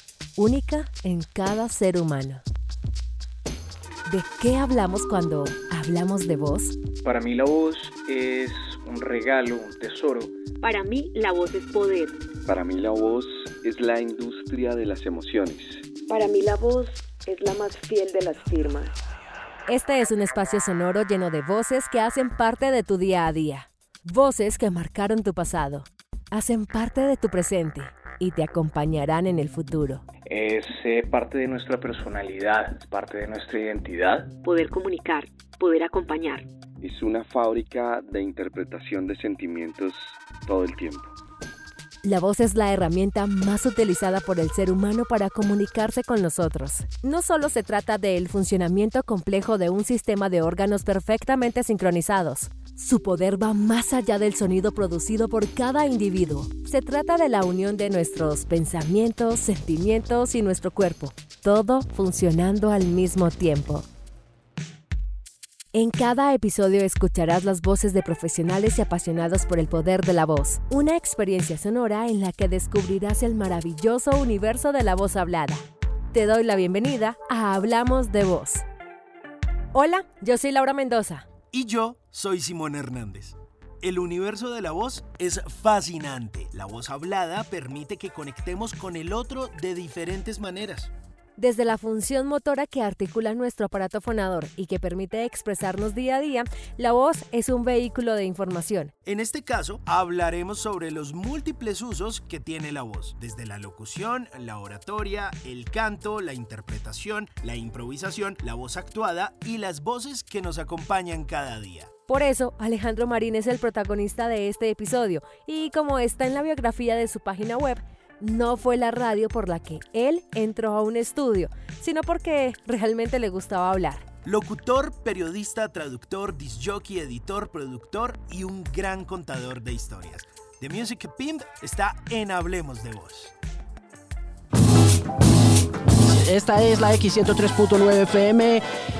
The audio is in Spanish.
única en cada ser humano. ¿De qué hablamos cuando hablamos de voz? Para mí la voz es un regalo, un tesoro. Para mí la voz es poder. Para mí la voz es la industria de las emociones. Para mí la voz es la más fiel de las firmas. Este es un espacio sonoro lleno de voces que hacen parte de tu día a día. Voces que marcaron tu pasado hacen parte de tu presente y te acompañarán en el futuro. Es eh, parte de nuestra personalidad, es parte de nuestra identidad. Poder comunicar, poder acompañar. Es una fábrica de interpretación de sentimientos todo el tiempo. La voz es la herramienta más utilizada por el ser humano para comunicarse con nosotros. No solo se trata del funcionamiento complejo de un sistema de órganos perfectamente sincronizados, su poder va más allá del sonido producido por cada individuo. Se trata de la unión de nuestros pensamientos, sentimientos y nuestro cuerpo, todo funcionando al mismo tiempo. En cada episodio escucharás las voces de profesionales y apasionados por el poder de la voz, una experiencia sonora en la que descubrirás el maravilloso universo de la voz hablada. Te doy la bienvenida a Hablamos de Voz. Hola, yo soy Laura Mendoza. Y yo soy Simón Hernández. El universo de la voz es fascinante. La voz hablada permite que conectemos con el otro de diferentes maneras. Desde la función motora que articula nuestro aparato fonador y que permite expresarnos día a día, la voz es un vehículo de información. En este caso, hablaremos sobre los múltiples usos que tiene la voz, desde la locución, la oratoria, el canto, la interpretación, la improvisación, la voz actuada y las voces que nos acompañan cada día. Por eso, Alejandro Marín es el protagonista de este episodio y como está en la biografía de su página web, no fue la radio por la que él entró a un estudio, sino porque realmente le gustaba hablar. Locutor, periodista, traductor, disjockey, editor, productor y un gran contador de historias. The Music Pimp está en Hablemos de Voz. Esta es la X103.9 FM.